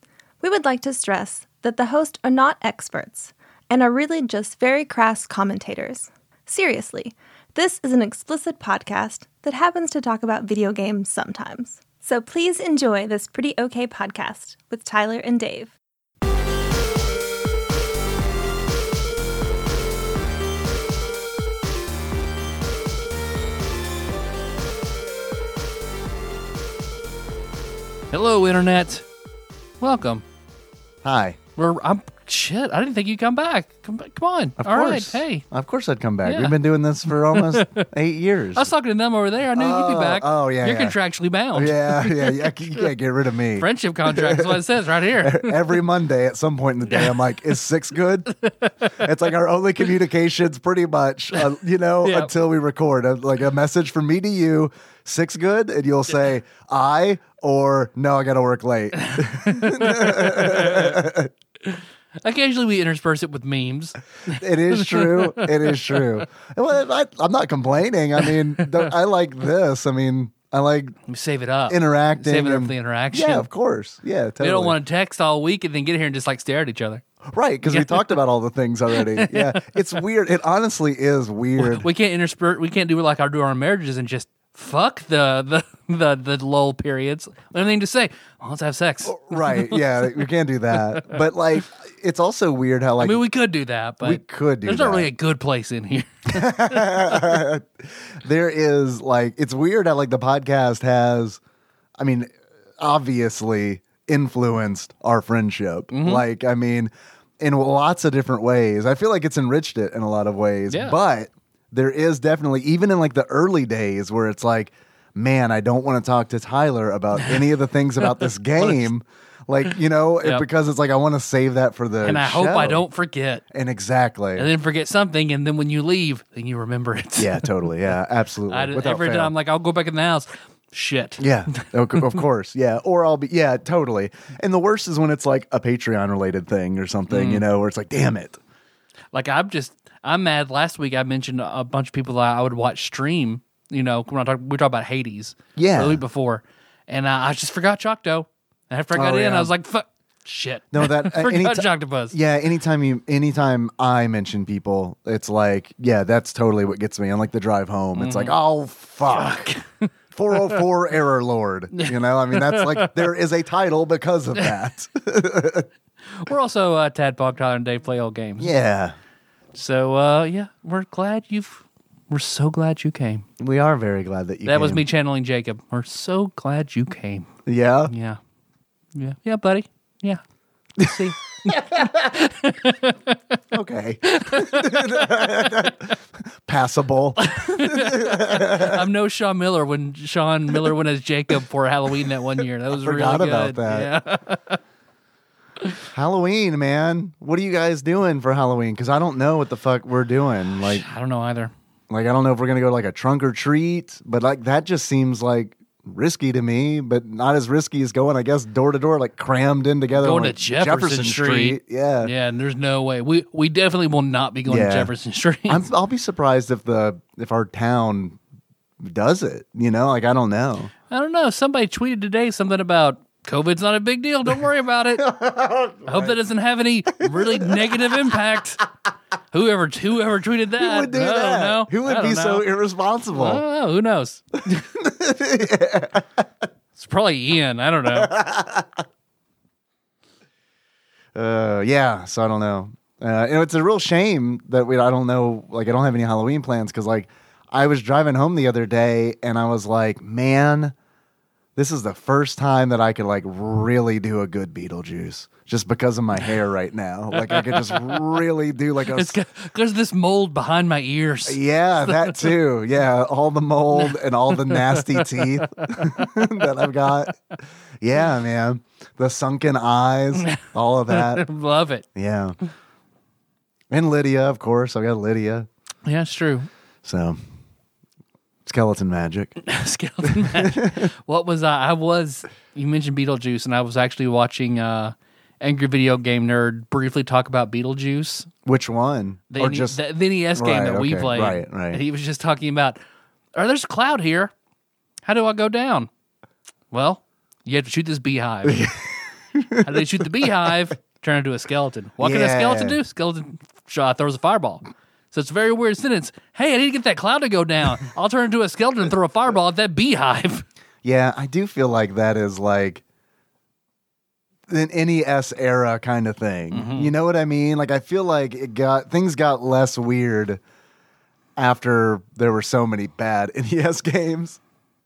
We would like to stress that the hosts are not experts and are really just very crass commentators. Seriously, this is an explicit podcast that happens to talk about video games sometimes. So please enjoy this pretty okay podcast with Tyler and Dave. Hello, internet. Welcome. Hi. We're I'm shit. I didn't think you'd come back. Come back. Come on. Of All right. course. Hey. Of course I'd come back. Yeah. We've been doing this for almost eight years. I was talking to them over there. I knew you'd be Oh, back. oh, yeah, You're yeah. contractually bound. yeah, yeah, yeah. You can't get rid of me. Friendship contract is what it says right here. Every Monday at some point in the day, I'm like, is six good? it's like our only communications pretty much, uh, you know, Yeah. until we record. Uh, like a message from me to you, six good? And you'll say, I or no, I got to work late. Occasionally we intersperse it with memes. It is true. It is true. Well, I, I'm not complaining. I mean, don't- I like this. I mean, I like We save it up. interacting. Saving up and- the interaction. Yeah, of course. Yeah, totally. We don't want to text all week and then get here and just like stare at each other. right because we talked about all the things already. Yeah, it's weird. It honestly is weird. We can't intersperse. We can't do like our do our marriages and just fuck the the the, the lull periods. Anything to say? Well, let's have sex. Oh, right? Yeah, we can't do that. But like, it's also weird how I like mean, we could do that, but We could do There's that. not really a good place in here. there is like it's weird how like the podcast has. I mean, obviously influenced our friendship. Mm-hmm. Like, I mean, in lots of different ways. I feel like it's enriched it in a lot of ways. Yeah. But there is definitely even in like the early days where it's like, man, I don't want to talk to Tyler about any of the things about this game. Like, you know, it- Yep. because it's like I want to save that for the and I hope I show. don't forget. And exactly. And then forget something, and then when you leave, then you remember it. yeah, totally. Yeah, absolutely. I, every Without time fail. I'm like, I'll go back in the house. Shit. Yeah, of of course. Yeah, or I'll be. Yeah, totally. And the worst is when it's like a Patreon related thing or something, you know, where it's like, damn it. Like I'm just, I'm mad. Last week I mentioned a bunch of people that I would watch stream. You know, when I talk, we talk about Hades. Yeah. The week before, and uh, I just forgot Choctaw. And after I got Oh, in, I yeah. was like, fuck, shit. No, that uh, forgot any ti- Choctaw's. Yeah, anytime you, anytime I mention people, it's like, yeah, that's totally what gets me. On like the drive home, it's like, oh fuck, four hundred four error lord. You know, I mean, that's like there is a title because of that. We're also uh, Tad, Bob, Tyler, and Dave play old games. yeah, So uh, yeah, we're glad you've. We're so glad you came. we are very glad that you. That was came. me channeling Jacob. We're so glad you came. Yeah, Yeah. Yeah. Yeah, buddy. Yeah. See. okay. Passable. I'm no Sean Miller when Sean Miller went as Jacob for Halloween that one year. That was forgot really about good. that. Yeah. Halloween, man. What are you guys doing for Halloween? Because I don't know what the fuck we're doing. Like, I don't know either. like I don't know if we're gonna go to like a trunk or treat, but like that just seems like risky to me. But not as risky as going, I guess, door to door, like crammed in together. Going on, to like, Jefferson Street. Yeah. Yeah, and there's no way. We we definitely will not be going Yeah. to Jefferson Street. I'm, I'll be surprised if the if our town does it. You know, like I don't know. I don't know. Somebody tweeted today something about COVID's not a big deal. Don't worry about it. I hope that doesn't have any really negative impact. Whoever whoever tweeted that. Who would do I don't that? know. Who would I don't be so know. irresponsible? I don't know. Who knows? It's probably Ian. I don't know. Uh, yeah. So I don't know. Uh, you know, it's a real shame that we. I don't know. Like, I don't have any Halloween plans because, like, I was driving home the other day and I was like, man, this is the first time that I could like really do a good Beetlejuice just because of my hair right now. Like, I could just really do like a. It's because this mold behind my ears. yeah, that too. Yeah, all the mold and all the nasty teeth that I've got. Yeah, man. The sunken eyes, all of that. Love it. Yeah. And Lydia, of course. I've got Lydia. Yeah, it's true. So skeleton magic. Skeleton match. What was I? I was. You mentioned Beetlejuice, and I was actually watching uh, Angry Video Game Nerd briefly talk about Beetlejuice, Which one? the, or NE just the, the NES game Right, that we okay, played. right, right. And he was just talking about or there's a cloud here. How do I go down? Well, you have to shoot this beehive. How do they shoot the beehive? Turn into a skeleton. What can a Yeah. skeleton do? Skeleton shot throws a fireball. So it's a very weird sentence. Hey, I need to get that cloud to go down. I'll turn into a skeleton and throw a fireball at that beehive. Yeah, I do feel like that is like an NES era kind of thing. Mm-hmm. You know what I mean? Like I feel like it got things got less weird after there were so many bad NES games.